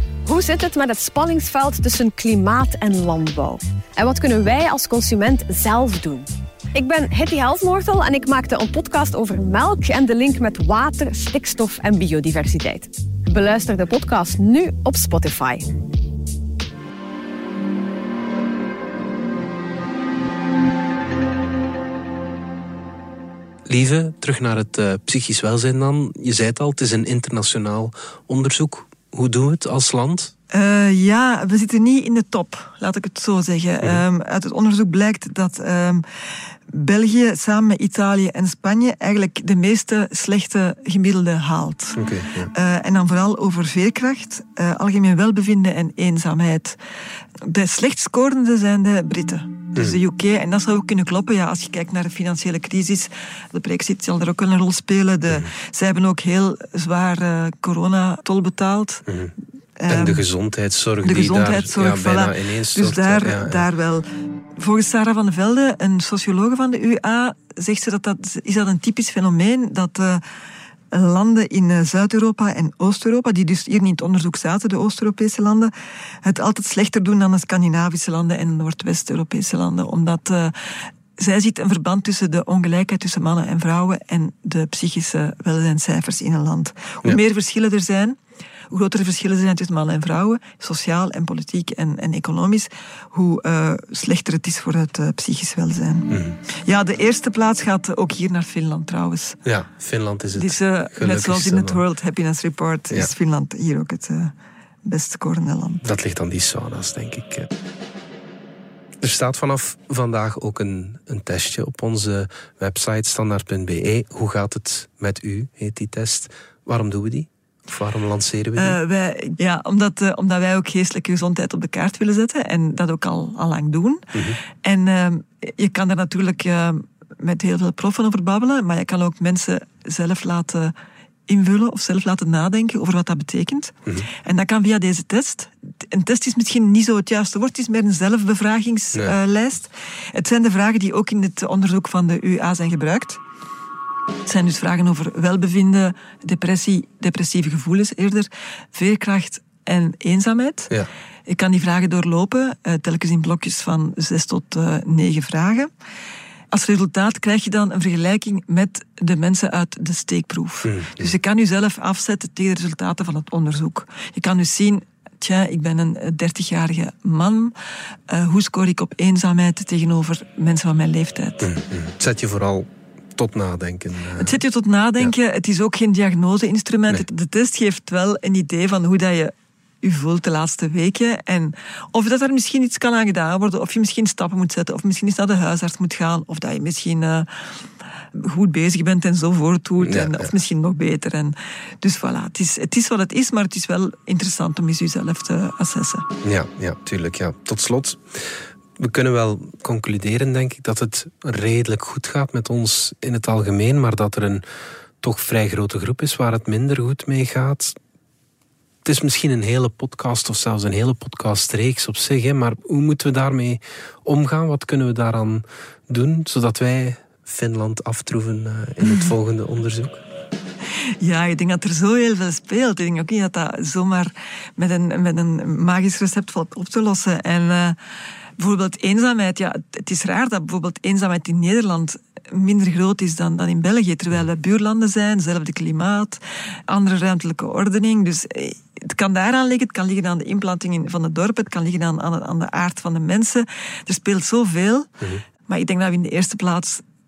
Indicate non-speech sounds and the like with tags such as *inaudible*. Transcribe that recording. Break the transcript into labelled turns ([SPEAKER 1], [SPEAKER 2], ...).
[SPEAKER 1] Hoe zit het met het spanningsveld tussen klimaat en landbouw? En wat kunnen wij als consument zelf doen? Ik ben Hetty Helsmoortel en ik maakte een podcast over melk en de link met water, stikstof en biodiversiteit. Beluister de podcast nu op Spotify.
[SPEAKER 2] Lieve, terug naar het uh, psychisch welzijn dan. Je zei het al, het is een internationaal onderzoek. Hoe doen we het als land?
[SPEAKER 3] Uh, ja, we zitten niet in de top, laat ik het zo zeggen.
[SPEAKER 2] Mhm.
[SPEAKER 3] Um, uit het onderzoek blijkt dat um, België samen met Italië en Spanje eigenlijk de meeste slechte gemiddelde haalt.
[SPEAKER 2] Okay, ja.
[SPEAKER 3] uh, en dan vooral over veerkracht, uh, algemeen welbevinden en eenzaamheid. De slecht scorende zijn de Britten. Dus de UK, en dat zou ook kunnen kloppen ja, als je kijkt naar de financiële crisis. De brexit zal er ook wel een rol spelen. De, Zij hebben ook heel zwaar uh, coronatol betaald.
[SPEAKER 2] Mm. En de gezondheidszorg
[SPEAKER 3] de
[SPEAKER 2] die
[SPEAKER 3] gezondheidszorg,
[SPEAKER 2] daar ja, bijna
[SPEAKER 3] voilà.
[SPEAKER 2] ineens
[SPEAKER 3] Dus daar,
[SPEAKER 2] ja, ja.
[SPEAKER 3] daar wel. Volgens Sarah van de Velde, een sociologe van de UA, zegt ze dat dat is dat een typisch fenomeen dat uh, landen in uh, Zuid-Europa en Oost-Europa, die dus hier niet in het onderzoek zaten, de Oost-Europese landen, het altijd slechter doen dan de Scandinavische landen en Noordwest-Europese landen. Omdat uh, zij ziet een verband tussen de ongelijkheid tussen mannen en vrouwen en de psychische welzijnscijfers in een land. Hoe
[SPEAKER 2] Ja.
[SPEAKER 3] meer verschillen er zijn, hoe grotere verschillen er zijn tussen mannen en vrouwen, sociaal en politiek en, en economisch, hoe uh, slechter het is voor het uh, psychisch welzijn.
[SPEAKER 2] Mhm.
[SPEAKER 3] Ja, de eerste plaats gaat ook hier naar Finland trouwens.
[SPEAKER 2] Ja, Finland is het
[SPEAKER 3] Dus, uh, net zoals in het. World Happiness Report
[SPEAKER 2] Ja.
[SPEAKER 3] is Finland hier ook het uh, best scorende land.
[SPEAKER 2] Dat ligt aan die sauna's, denk ik. Er staat vanaf vandaag ook een, een testje op onze website standaard.be. Hoe gaat het met u, heet die test. Waarom doen we die? Of waarom lanceren we die?
[SPEAKER 3] Uh, wij, ja, omdat, uh, omdat wij ook geestelijke gezondheid op de kaart willen zetten en dat ook al, al lang doen.
[SPEAKER 2] Mhm.
[SPEAKER 3] En uh, je kan daar natuurlijk uh, met heel veel proffen over babbelen, maar je kan ook mensen zelf laten invullen of zelf laten nadenken over wat dat betekent.
[SPEAKER 2] Mhm.
[SPEAKER 3] En dat kan via deze test. Een test is misschien niet zo het juiste woord, het is meer een zelfbevragingslijst. Het zijn de vragen die ook in het onderzoek van de UA zijn gebruikt. Het zijn dus vragen over welbevinden, depressie, depressieve gevoelens eerder, veerkracht en eenzaamheid.
[SPEAKER 2] Ja.
[SPEAKER 3] Je kan die vragen doorlopen, uh, telkens in blokjes van zes tot uh, negen vragen. Als resultaat krijg je dan een vergelijking met de mensen uit de steekproef.
[SPEAKER 2] Mm.
[SPEAKER 3] Dus je kan jezelf afzetten tegen de resultaten van het onderzoek. Je kan dus zien, tja, ik ben een 30-jarige man. Uh, hoe scoor ik op eenzaamheid tegenover mensen van mijn leeftijd?
[SPEAKER 2] Mm, mm. Het zet je vooral tot nadenken. Uh.
[SPEAKER 3] Het zet je tot nadenken. Ja. Het is ook geen diagnose-instrument.
[SPEAKER 2] Nee.
[SPEAKER 3] De test geeft wel een idee van hoe dat je u voelt de laatste weken. En of dat er misschien iets kan aan gedaan worden. Of je misschien stappen moet zetten. Of misschien eens naar de huisarts moet gaan. Of dat je misschien uh, goed bezig bent en zo voortdoet.
[SPEAKER 2] Ja,
[SPEAKER 3] en,
[SPEAKER 2] ja.
[SPEAKER 3] Of misschien nog beter. En, dus voilà, het is, het is wat het is. Maar het is wel interessant om eens jezelf te assessen.
[SPEAKER 2] Ja, ja, tuurlijk. Ja. Tot slot. We kunnen wel concluderen, denk ik, dat het redelijk goed gaat met ons in het algemeen. Maar dat er een toch vrij grote groep is waar het minder goed mee gaat. Het is misschien een hele podcast of zelfs een hele podcastreeks op zich. Hè, maar hoe moeten we daarmee omgaan? Wat kunnen we daaraan doen, zodat wij Finland aftroeven uh, in het *laughs* volgende onderzoek?
[SPEAKER 3] Ja, ik denk dat er zo heel veel speelt. Ik denk ook niet dat dat zomaar met een, met een magisch recept valt op te lossen. En uh, bijvoorbeeld eenzaamheid. Ja, het is raar dat bijvoorbeeld eenzaamheid in Nederland minder groot is dan, dan in België. Terwijl we buurlanden zijn, hetzelfde klimaat, andere ruimtelijke ordening. Dus het kan daaraan liggen, het kan liggen aan de inplanting van het dorp, het kan liggen aan, aan, aan de aard van de mensen. Er speelt zoveel. Mm-hmm. Maar ik denk dat we in de eerste plaats